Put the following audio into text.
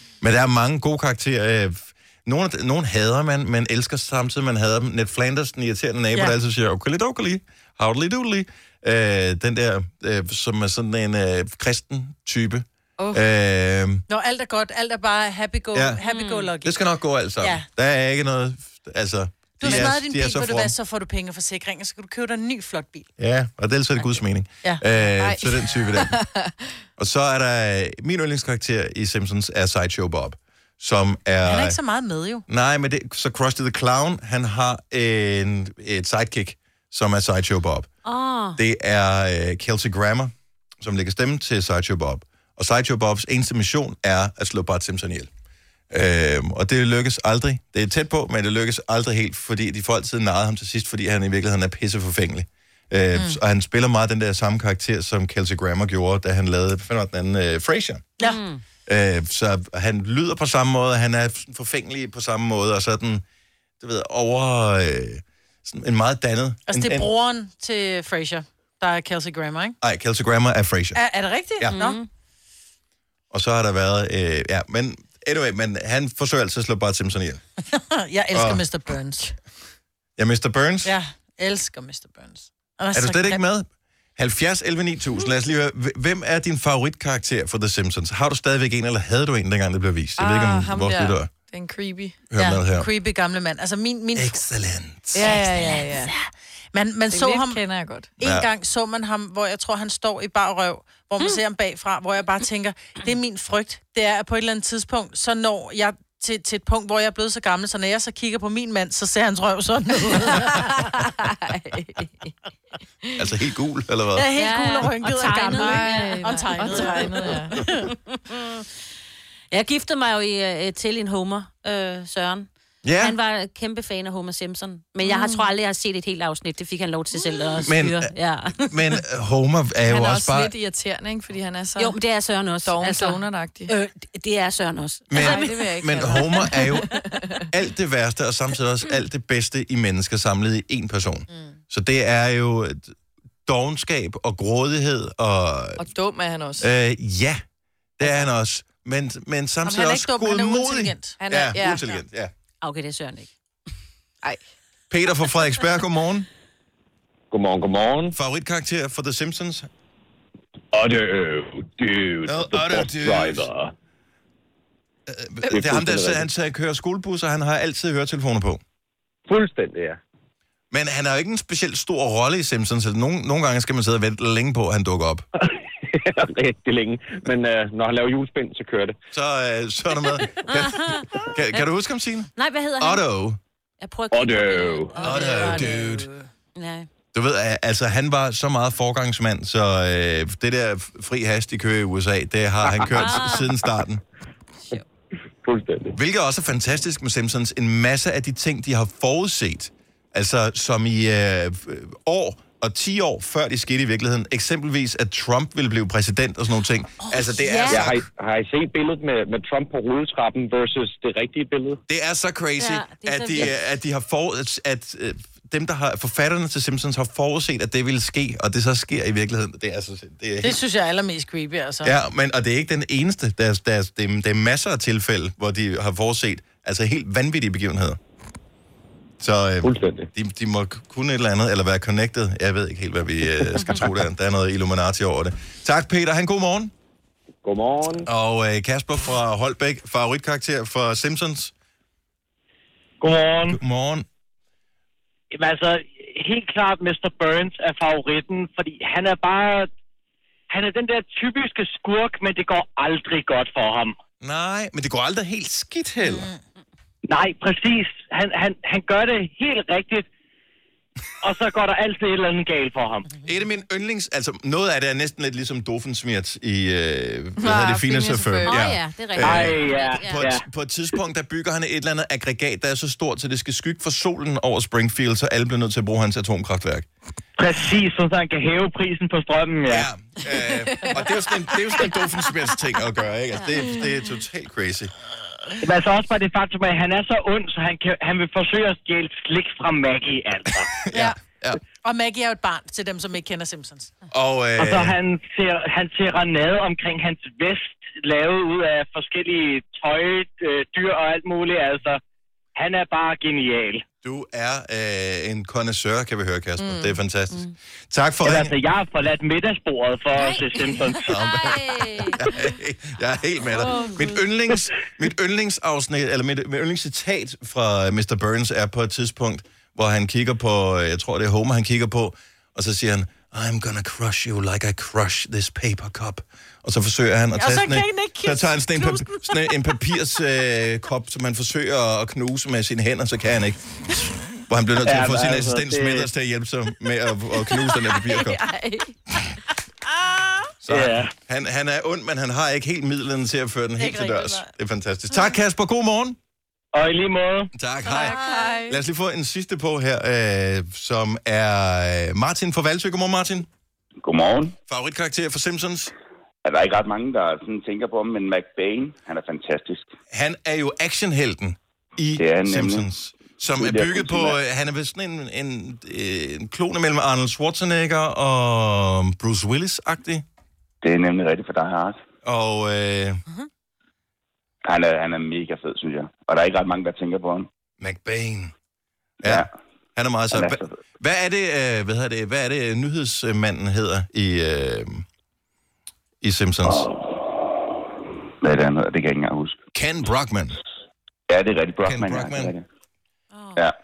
Men der er mange gode karakterer. øh, Nogle, nogle hader man, men elsker samtidig, man hader dem. Ned Flanders, den irriterende nabo, ja. Ja. der altid siger, okay, dokali, howdly doodly. Øh, den der, øh, som er sådan en øh, kristen type. Oh. Øh, Nå, alt er godt. Alt er bare happy-go-lucky. Ja. Ja. Happy go lucky. det skal nok gå alt sammen. Ja. Der er ikke noget... Altså, Du de har er- smadret din de er bil, ved så du fromme. hvad, så får du penge og forsikring, og så kan du købe dig en ny flot bil. Ja, og det er altid Guds mening. Ja. Øh, Nej. så den type der. og så er der... øh, Min yndlingskarakter i Simpsons er Sideshow Bob, som er... Han er ikke så meget med, jo. Nej, men det, så Krusty the Clown, han har en, et sidekick, som er Sideshow Bob. Åh, Det er øh, Kelsey Grammer, som lægger stemme til Sideshow Bob. Og Sideshow Bobs eneste mission er at slå Bart Simpson ihjel. Øhm, og det lykkes aldrig. Det er tæt på, men det lykkes aldrig helt, fordi de får altid narret ham til sidst, fordi han i virkeligheden er pisseforfængelig. Øh, mm. Og han spiller meget den der samme karakter, som Kelsey Grammer gjorde, da han lavede, hvad fanden var den anden, øh, Frasier. Ja. Øh, så han lyder på samme måde, han er sådan forfængelig på samme måde, og sådan, du ved, over øh, sådan en meget dannet... Altså, det en, er broren til Frasier, der er Kelsey Grammer, ikke? en, ej, Kelsey Grammer er Frasier. Er, er det rigtigt? Mm. Ja. Nå? Og så har der været... Øh, ja, men anyway, men han forsøger altid at slå Bart Simpson ihjel. Jeg elsker Og- oh. Mr. Burns. Ja, Mr. Burns, ja, Ja, elsker Mr. Burns. Og er du slet ikke med? 70 11 9000. Lad os lige høre, hv- hvem er din favoritkarakter for The Simpsons? Har du stadigvæk en, eller havde du en, dengang det blev vist? Jeg ved ah, ikke, om ham vores der, lytter Den creepy. hører med her. creepy gamle mand. Altså, min... min Excellent. Ja, ja, ja, ja. man, man Den så lidt ham... kender jeg godt. En Ja. ja. gang så man ham, hvor jeg tror, han står i bar røv, hvor man mm. ser ham bagfra, hvor jeg bare tænker, det er min frygt. Det er, at på et eller andet tidspunkt, så når jeg til, til et punkt, hvor jeg er blevet så gammel, så når jeg så kigger på min mand, så ser hans røv sådan ud. Altså helt gul, eller hvad? Jeg er helt Ja, cool og og rynket og, tegnet, gammel. ikke? ikke? Og tegnet. Og tegnet, ja. Jeg giftede mig jo i, øh, til en Homer, øh, Søren. Ja. Han var kæmpe fan af Homer Simpson. Men jeg har, tror aldrig, jeg har set et helt afsnit. Det fik han lov til selv at styre. Mm. Men, øh, Men, ja. Men øh, Homer er jo Han er også, også bare... lidt irriterende, ikke? Fordi han er så Jo, men det er Søren også. doven altså- donut-agtig. øh, det- det er Søren også. Men, Nej, det vil jeg ikke men kalde ham. Homer er jo alt det værste, og samtidig også alt det bedste i mennesker samlet i én person. Mm. Så det er jo et dogenskab og grådighed, og Og dum er han også. øh, ja, det er han også. Men, men Om samtidig han er også ikke dum, han er godmodig. uintelligent. Han ja, er, ja, uintelligent, ja. Ah, Okay, det er Søren ikke. Ej. Peter fra Frederiksberg, godmorgen. Godmorgen, godmorgen. Favoritkarakter for The Simpsons? Og det er jo, det er jo, Ja, the og det er bus jo- driver. Det er ham, der fuldstændig han tager- kører skolebus, og han har altid høretelefoner på. Fuldstændig, ja. Men han har jo ikke en specielt stor rolle i Simpsons, så nogle, nogle gange skal man sidde og vente længe på, at han dukker op. Rigtig længe. Men øh, når han laver julespind, så kører det. Så, øh, så er der med. Kan, kan, kan du huske ham, Signe? Nej, hvad hedder han? Otto. Jeg prøver at Otto. Otto, dude. Nej. Du ved, øh, altså han var så meget forgangsmand, så øh, det der fri hast i kører i USA, det har han kørt siden starten. Fuldstændig. Hvilket også er fantastisk med Simpsons. En masse af de ting, de har forudset, altså som i øh, år og 10 år før de skete i virkeligheden. Eksempelvis, at Trump ville blive præsident og sådan nogle ting. Oh, altså, det er, ja. så, Jeg har, I, har I set billedet med, med Trump på rulletrappen versus det rigtige billede? det er så crazy, Ja, ja, det er at, så de, vildt. øh, at de har for, at, at øh, dem, der har, forfatterne til Simpsons har forudset, at det ville ske, og det så sker i virkeligheden. Det er, så, det er helt Det synes jeg er allermest creepy, altså. Ja. Ja, men, og det er ikke den eneste. Der er, der er, det er, der er masser af tilfælde, hvor de har forudset altså helt vanvittige begivenheder. Så øh, Fuldstændig. de, de må kunne et eller andet, eller være connected. Jeg ved ikke helt, hvad vi øh, skal tro der. Der er noget Illuminati over det. Tak, Peter. Han god morgen. Godmorgen. Og øh, Kasper fra Holbæk, favoritkarakter for Simpsons. Godmorgen. Morgen. Jamen altså, helt klart Mr. Burns er favoritten, fordi han er bare... Han er den der typiske skurk, men det går aldrig godt for ham. Nej, men det går aldrig helt skidt heller. Nej, præcis. Han, han, han gør det helt rigtigt, og så går der altid et eller andet galt for ham. Et af mine yndlings... Altså, noget af det er næsten lidt ligesom Dofensmirt i... Øh, hvad hedder Ah, det? Fine Phineas og Ferb. Ferb. Åh ja. ja, det er rigtigt. Øh, Ej, ja. på, ja. et, på et tidspunkt, der bygger han et eller andet aggregat, der er så stort, så det skal skygge for solen over Springfield, så alle bliver nødt til at bruge hans atomkraftværk. Præcis, så han kan hæve prisen på strømmen, ja. ja. øh, og det er jo sådan en, det er jo sådan en Doofenshmirtz ting at gøre, ikke? Altså, det, det er totalt crazy. Men altså også bare det faktum, at han er så ond, så han, kan, han vil forsøge at stjæle slik fra Maggie, altså. Ja. ja. Og Maggie er jo et barn til dem, som ikke kender Simpsons. Og, øh, Og så han ser han ser ranade omkring hans vest, lavet ud af forskellige tøj, øh, dyr og alt muligt. Altså, han er bare genial. du er øh, en connoisseur, kan vi høre, Kasper. Mm. Det er fantastisk. Mm. Tak for Jamen, ringen. altså, jeg har forladt middagsbordet for at se Simpsons. Jeg er helt med dig. mit, yndlings, mit yndlingsafsnit, eller mit, mit yndlingscitat fra Mr. Burns er på et tidspunkt, hvor han kigger på, jeg tror det er Homer, han kigger på, og så siger han, I'm gonna crush you like I crush this paper cup. Og så forsøger han at tage så sådan kan en, han ikke så tager han sådan en, knuse pap, sådan en papirskop, øh, kop, som han forsøger at knuse med sine hænder, så kan han ikke. Hvor han bliver nødt til at Ja, få sin men altså, assistent det- Smithers til at hjælpe sig med at, at knuse den her papirkop. Så Ja. han, han, han er ond, men han har ikke helt midlerne til at føre den helt til rigtigt, dørs. nej. Det er fantastisk. Tak, Kasper. God morgen. Og i lige måde, Tak, hej. Lad os lige få en sidste på her, øh, som er øh, Martin fra Valsø. Godmorgen, Martin. Godmorgen. Favoritkarakter for Simpsons. Ja, Der er ikke ret mange, der sådan tænker på ham, men McBain, han er fantastisk. Han er jo actionhelten i Det er han nemlig. Simpsons. Som er Tidligere bygget på, øh, politimand. han er vist sådan en, en, øh, en klone mellem Arnold Schwarzenegger og Bruce Willis-agtig. Det er nemlig rigtigt for dig, Hart. Og øh, Han er, han er mega fed, synes jeg. Og der er ikke ret mange, der tænker på ham. McBain. Ja. Han er meget så. Han er Hva, så fed. hvad er det, øh, hvad hedder det, hvad er det øh, nyhedsmanden hedder i, øh, i Simpsons? Oh. Hvad er det, han hedder? Det kan jeg ikke engang huske. Ken Brockman. Ja, det er rigtigt. Brockman, Brockman. Ja, det er rigtigt. Ja.